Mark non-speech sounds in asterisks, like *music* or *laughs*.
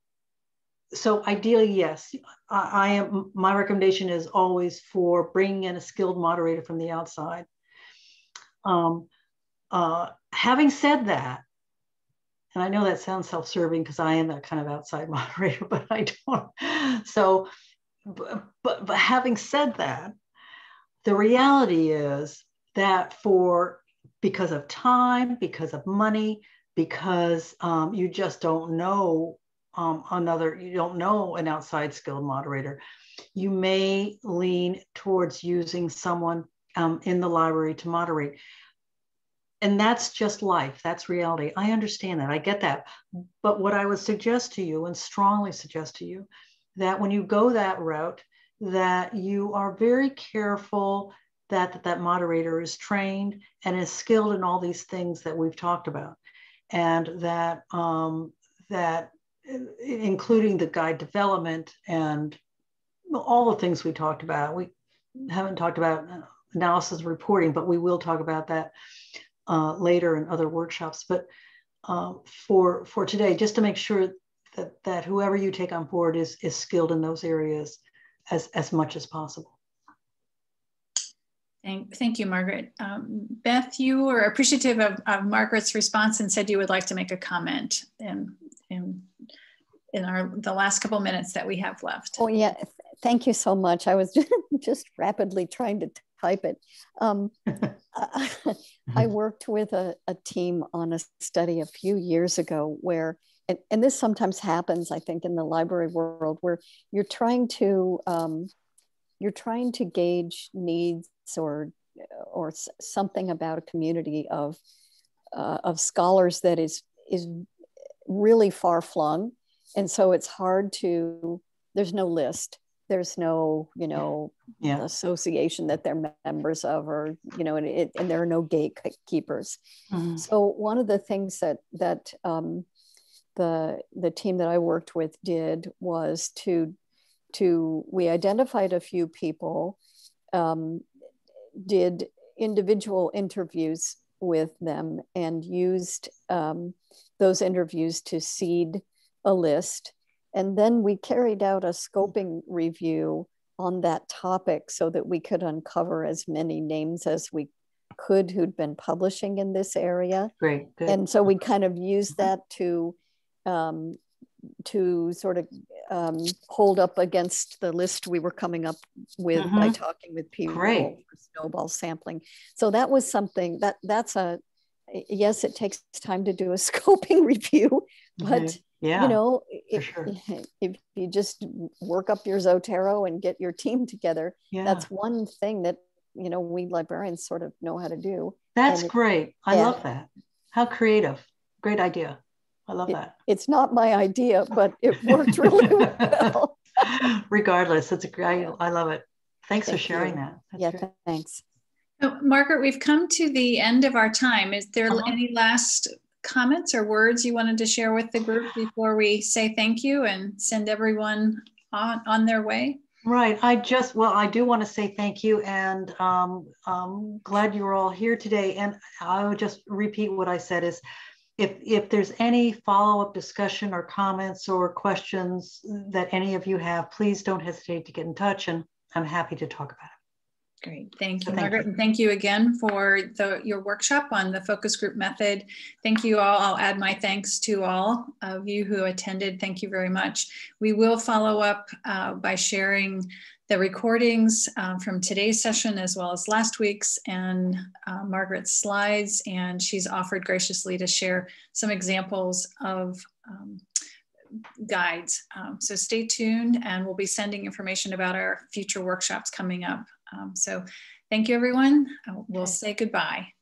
So ideally, yes, I, I am. My recommendation is always for bringing in a skilled moderator from the outside. Um, uh, having said that, and I know that sounds self-serving because I am that kind of outside *laughs* moderator, but I don't. So but, but, having said that, the reality is that for because of time, because of money, because um, you just don't know um, another, you don't know an outside skilled moderator, you may lean towards using someone um, in the library to moderate. And that's just life. That's reality. I understand that. I get that. But what I would suggest to you and strongly suggest to you that when you go that route, that you are very careful that, that that moderator is trained and is skilled in all these things that we've talked about, and that um, that including the guide development and all the things we talked about. We haven't talked about analysis reporting, but we will talk about that uh, later in other workshops. But uh, for for today, just to make sure that, that whoever you take on board is, is skilled in those areas as, as much as possible. Thank, thank you, Margaret. Um, Beth, you were appreciative of, of, Margaret's response and said you would like to make a comment in, in, in our the last couple minutes that we have left. Oh yeah, thank you so much. I was just, *laughs* just rapidly trying to type it. Um, *laughs* *laughs* I worked with a, a team on a study a few years ago where and, and this sometimes happens, I think, in the library world where you're trying to um, you're trying to gauge needs or or something about a community of uh, of scholars that is is really far flung, and so it's hard to. There's no list. There's no, you know, yeah. association that they're members of, or you know, and, it, and there are no gatekeepers. Mm-hmm. So one of the things that that um, the the team that I worked with did was to to we identified a few people, um, did individual interviews with them, and used um, those interviews to seed a list, and then we carried out a scoping review on that topic so that we could uncover as many names as we could who'd been publishing in this area. Great. Good. And so we kind of used that to um, to sort of um, hold up against the list we were coming up with mm-hmm. by talking with people for snowball sampling. So that was something that that's a yes, it takes time to do a *laughs* scoping review, but mm-hmm. yeah, you know, if, sure. *laughs* if you just work up your Zotero and get your team together, yeah. that's one thing that you know we librarians sort of know how to do. That's great. I yeah. love that. How creative. Great idea. I love it, that. It's not my idea, but it worked really *laughs* well. Regardless, it's a great, I love it. Thanks Thank for sharing you. that. That's yeah, great. thanks. So, Margaret, we've come to the end of our time. Is there uh-huh. any last comments or words you wanted to share with the group before we say thank you and send everyone on, on their way? Right. I just, well, I do want to say thank you and um, I'm glad you're all here today. And I would just repeat what I said is if, if there's any follow-up discussion or comments or questions that any of you have, please don't hesitate to get in touch and I'm happy to talk about it. Great, thank you, so Margaret. You. And thank you again for the, your workshop on the focus group method. Thank you all. I'll add my thanks to all of you who attended. Thank you very much. We will follow up uh, by sharing the recordings um, from today's session as well as last week's and uh, Margaret's slides. And she's offered graciously to share some examples of um, guides. Um, so stay tuned and we'll be sending information about our future workshops coming up Um, so thank you, everyone. Uh, we'll say goodbye.